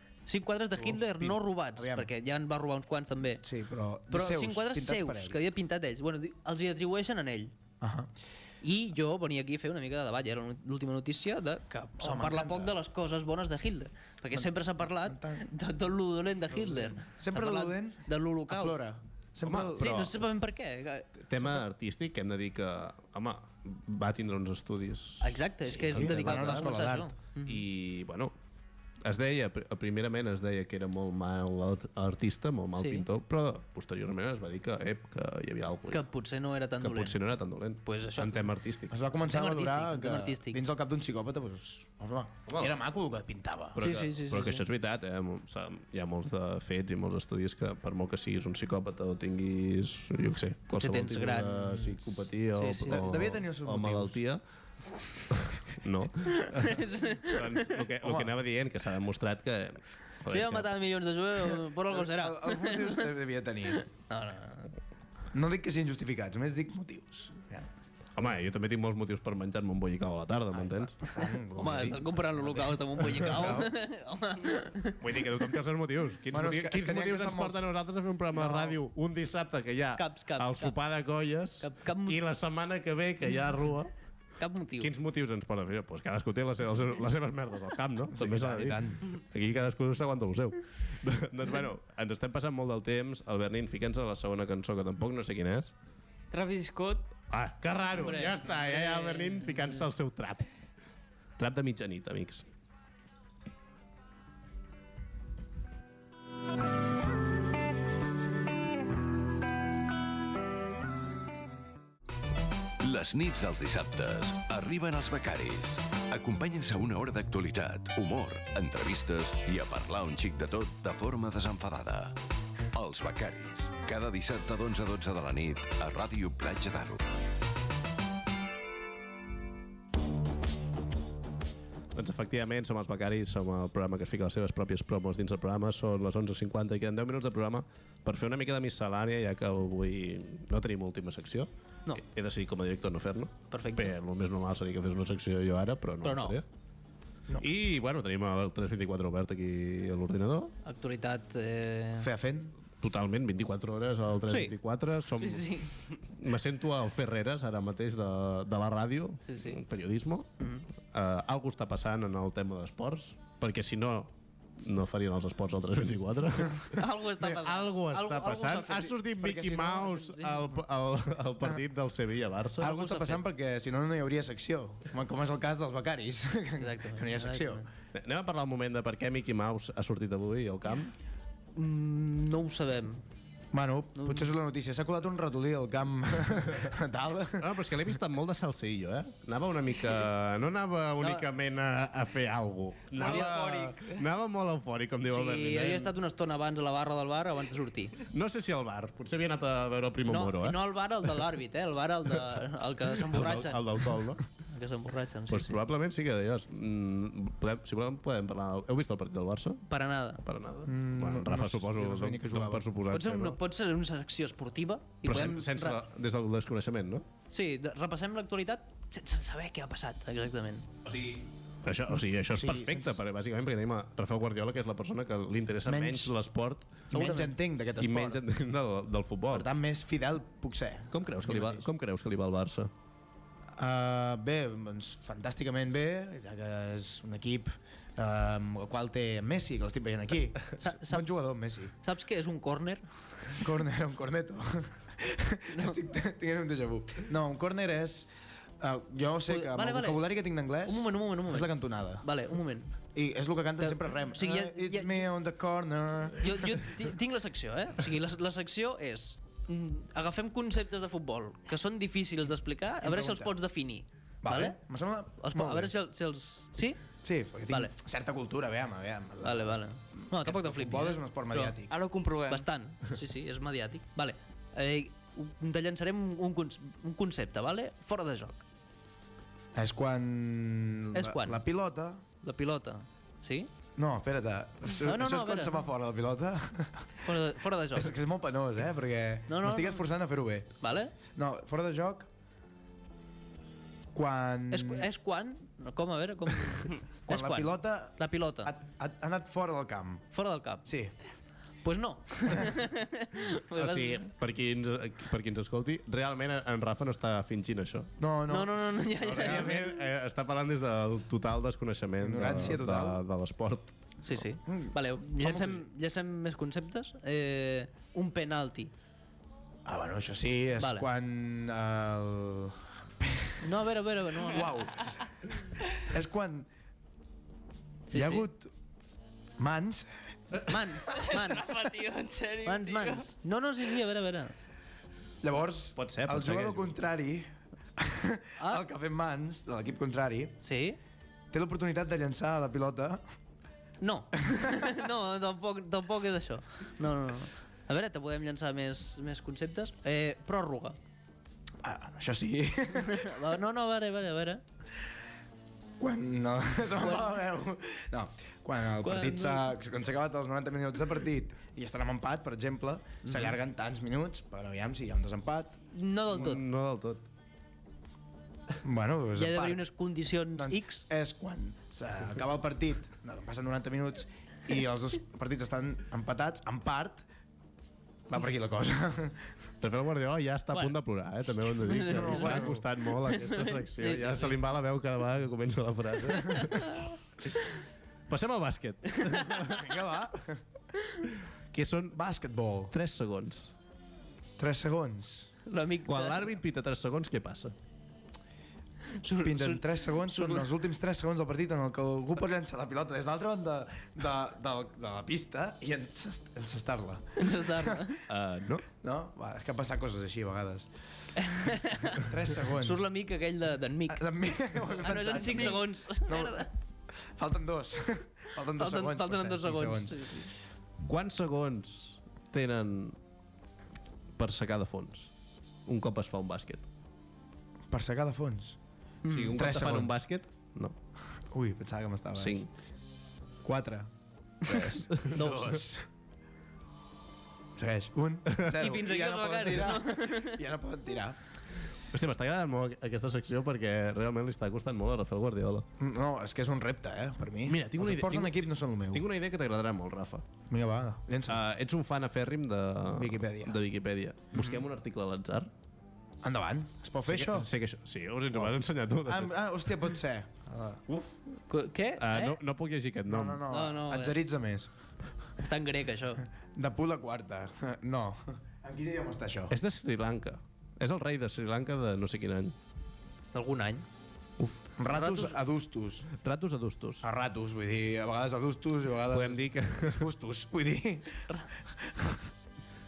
Cinc quadres de Hitler no robats, Aviam. perquè ja en va robar uns quants també. Sí, però, de Però seus, cinc quadres pintats per seus, ell. que havia pintat ells. Bueno, di- els hi atribueixen a ell. Ahà. I jo venia aquí a fer una mica de davalla, era l'última notícia de que se'n parla m'encanta. poc de les coses bones de Hitler, perquè sempre s'ha parlat m'encanta. de tot lo dolent de Hitler. Sempre S'ha lo parlat dolent De l'Holocaust. Aflora. Sempre... Home, el- Sí, Ah, Però- no sé ben per què. Tema artístic, que hem de dir que, home, va tindre uns estudis Exacte, és que és sí, dedicat van a anar a la l'escola escola d'art. d'art. i, bueno, es deia, pr- primerament es deia que era molt mal art- artista, molt mal Sí. sí. pintor, però posteriorment es va dir que, ep, que hi havia alguna Que cosa potser no era tan que dolent. potser no era tan dolent Pues això. en tema artístic. Es va començar a Tema artístic, valorar tema que artístic. dins el cap d'un psicòpata, doncs, home, Home. era maco el que pintava. Però, Sí, que, sí, sí, sí, però que sí. això és veritat, eh? Mo- s'ha- hi ha molts de fets i molts estudis que per molt que siguis un psicòpata o tinguis, jo què sé, qualsevol tens tipus de grans- psicopatia Sí, o, sí. o, Devia tenir els seus o motius. malaltia, no. doncs, el, que, el que anava dient, que s'ha demostrat que... joder, Si ha que- matat milions de jueus, por algo será. Al- Alguns motius devia tenir. No, no, no. No dic que siguin justificats, només dic motius. Ja. Home, jo també tinc molts motius per menjar-me un bollicau a la tarda, m'entens? Home, estàs comparant l'Holocaust amb un pollicau. Home, Vull dir que tothom té els seus motius. Quins, Bueno, bueno, motius, és que- quins és que n'hi ha motius ens que estan porten a nosaltres a fer un programa de ràdio un dissabte que hi ha Caps, cap, el cap. sopar de colles Cap- cap mot- i la setmana que ve que hi ha rua? cap motiu. Quins motius ens poden fer? Pues cadascú té les, les, les seves merdes al camp, no? Sí, També s'ha de dir. Aquí cadascú s'aguanta el seu. doncs, bueno, ens estem passant molt del temps. Albert Nin, fica'ns a la segona cançó, que tampoc no sé quina és. Travis Scott, Ah, que raro! Hombre, ja està, ja hi ha Albert Nin ficant-se al seu trap. Trap de mitjanit, amics. Les nits dels dissabtes arriben els becaris. Acompanyen-se a una hora d'actualitat, humor, entrevistes i a parlar un xic de tot de forma desenfadada. Els becaris. Cada dissabte d'11 a 12 de la nit a Ràdio Platja d'Aro. Doncs efectivament, som els becaris, som el programa que es fica les seves pròpies promos dins del programa, són les 11.50 i queden 10 minuts de programa per fer una mica de miscel·lània, ja que avui no tenim última secció. No. He decidit com a director no fer-ne. Perfecte. Bé, el més normal seria que fes una secció jo ara, però no Però la no. faré. No. I, bueno, tenim el 324 obert aquí a l'ordinador. Actualitat... Eh... Fer a fent. Totalment, 24 hores al 324. Sí. Som... sí, sí. Me sento al Ferreres, ara mateix, de, de la ràdio, Sí, sí. periodisme. Mm -hmm. uh, algo està passant en el tema d'esports, perquè si no, no farien els esports al 324. Algo està passant. algo està Algo- passant. Algo s'ha ha fet. sortit perquè Mickey si no, Mouse sí. al, al, al partit del Sevilla-Barça. Algú s'ha està passant perquè si no no hi hauria secció, com- com és el cas dels becaris, que no hi ha secció. exactament. Anem a parlar un moment de per què Mickey Mouse ha sortit avui al camp. Mm, no ho sabem. Bueno, potser és la notícia. S'ha colat un ratolí al camp natal. No, però és que l'he vist amb molt de salsillo, eh? Anava una mica... No anava únicament a, a fer alguna cosa. Anava, anava molt eufòric, com diu el Bernin. Sí, havia estat una estona abans a la barra del bar abans de sortir. No sé si al bar, potser havia anat a veure el Primo No, Moro, eh? i no el bar el de l'àrbit, eh? El bar el, de, el que el, del- s'emborratxen. el del col, no? El que s'emborratxen, sí, pues sí. probablement sí que deies... Mm, podem, si volem, podem parlar... Heu vist el partit del Barça? Per a nada. Per a nada. Mm, bueno, Rafa, no sé, suposo, jo no sabia ni no, que no, jugava. per suposar. Pot ser, una, pot ser una secció esportiva i Però podem... sen, sense, re- des del desconeixement, no? Sí, de- repassem l'actualitat sense saber què ha passat, exactament. O sigui... Això, o sigui, això és Sí, perfecte, sense- perquè, bàsicament perquè tenim a Rafael Guardiola, que és la persona que li interessa menys, Menys. l'esport I menys entenc d'aquest i menys esport. en- del, del futbol. Per tant, més fidel puc ser. Com creus que li va, com creus que li va el Barça? Uh, bé, doncs fantàsticament bé, ja que és un equip uh, el qual té Messi, que l'estic veient aquí. Sa- És un saps- Bon jugador, Messi. Saps què és un córner? Corner, un corneto. No. Estic t- tenint un déjà vu. No, un corner és... Uh, jo sé Pu- que amb vale, el vale. vocabulari que tinc d'anglès Un moment, un moment, un és moment. la cantonada. Vale, un moment. I és el que canten Que- sempre rem. o sigui, ja- Ah, It's ja- me on the corner. Jo, jo ti- tinc la secció, eh? O sigui, la, la secció és... mm, Agafem conceptes de futbol que són difícils d'explicar, a Em veure si els pregunta. pots definir. Vale? Vale. Em sembla... Els, po- molt a bé. veure si, el, si els... Sí? Sí, perquè tinc Vale. certa cultura, veiem, veiem. Vale, vale. No, tampoc te'n flipis. futbol eh? és un esport Però mediàtic. Ara ho comprovem. Bastant, sí, sí, és mediàtic. Vale. Eh, un- te llançarem un, cons- un concepte, vale? fora de joc. És quan... És la- quan? La pilota... La pilota, sí? No, espera't. No, no, Això, això no, és quan espera. se va fora, la pilota. Fora de, fora de és, joc, que és molt penós, eh? Perquè No, no, no, no, m'estic no. esforçant a fer-ho bé. vale? No, fora de joc... Quan... És, és quan... No, com, a veure, com... Mm. quan és la pilota La pilota, ha, ha, ha anat fora del camp. fora del cap. Sí. Doncs pues no. O sigui, Ah, per qui, ens, per qui ens escolti, realment en Rafa no està fingint això. No, no. No, no, no, no ja, ja, ja. Realment eh, està parlant des del total desconeixement de, Ignorància de, de, total. l'esport. Sí, sí. Mm. Vale, molt llancem, llancem més conceptes. Eh, un penalti. Ah, bueno, això sí, és Vale. vale. quan... El... No, a veure, a veure, no. no. Uau. és quan Sí, sí, hi sí. ha hagut Mans. Mans, mans. Home, tio, en sèrio, Mans, tio. mans. No, no, sí, sí, a veure, a veure. Llavors, Pot ser, pot el ser que jugador jugui. contrari, Ah. el que ha fet mans de l'equip contrari, Sí? té l'oportunitat de llançar la pilota No. No, tampoc, tampoc és això. No, no, no. A veure, te podem llançar més, més conceptes. Eh, pròrroga. Ah, això sí. No, no, a veure, a veure, a veure. quan no, se me'n va la veu. No, quan el Quan partit s'ha quan s'ha acabat els 90 minuts de partit i estan en empat, per exemple, s'allarguen tants minuts, però aviam si hi ha un desempat. No del tot. No del tot. Bueno, Hi ha d'haver unes condicions doncs X. és quan s'acaba el partit, no, passen 90 minuts i els dos partits estan empatats, en part, va per aquí la cosa. Rafael Guardiola ja està a punt de plorar, eh? també ho hem de dir. Que li està Bueno. costant molt aquesta secció. Sí, sí, ja sí. se li va la veu cada vegada que comença la frase. Passem al bàsquet, Vinga, va. que són Bàsquetbol. 3 segons. 3 segons. L'amic... Quan de- l'àrbit pita 3 segons, què passa? Surt- Pinten surt- 3 segons, són els últims 3 segons del partit en el que algú pot llançar la pilota des de l'altra banda de, de, de la pista i encest- encestar-la. Ens tarda. Uh, no. No? Va, és que passa coses així a vegades. 3 segons. Surt l'amic aquell de- d'en Mic. Ah, també ho havia Ah, no, és en pensat. 5 segons. No, Merda. falten dos. Falten dos Falten, segons. per falten cert, dos cinc segons. Sí, sí. Quants segons tenen per secar de fons? Un cop es fa un bàsquet. Per secar de fons. Mm, o sigui, un cop Tres te fan segons. un bàsquet? No. Ui, pensava que m'estaves. 5. 4. 3. Dos. Segueix. 1. I fins aquí els becaris, Ja no poden tirar. Hòstia, m'està agradant molt aquesta secció perquè realment li està costant molt a Rafael Guardiola. No, és que és un repte, eh, per mi. Mira, tinc una idea- Els esports en tinc- equip no són el meu. Tinc una idea que t'agradarà molt, Rafa. Vinga, va, llença. Uh, ets un fan afèrrim de... Wikipedia. De Wikipedia. Mm. Busquem un article a l'atzar. Endavant. Es pot fer, Sé que- això? Sé que això... Ah. Sí, us ens ho vas ensenyar tu. de Ah, fet. ah, hòstia, pot ser. Ah, Uf. Co- Què? Uh, eh? no, no puc llegir aquest No, nom. no, no. No, no, Atzeritza més. Està en grec, això. De pula quarta. No. En quin idioma està això? És de Sri Lanka. És el rei de Sri Lanka de no sé quin any. D'algun any. Uf. Ratos adustos. Ratos adustos. A ratos, vull dir, a vegades adustos i a vegades... Ah, Podem dir que... Gustos, vull dir.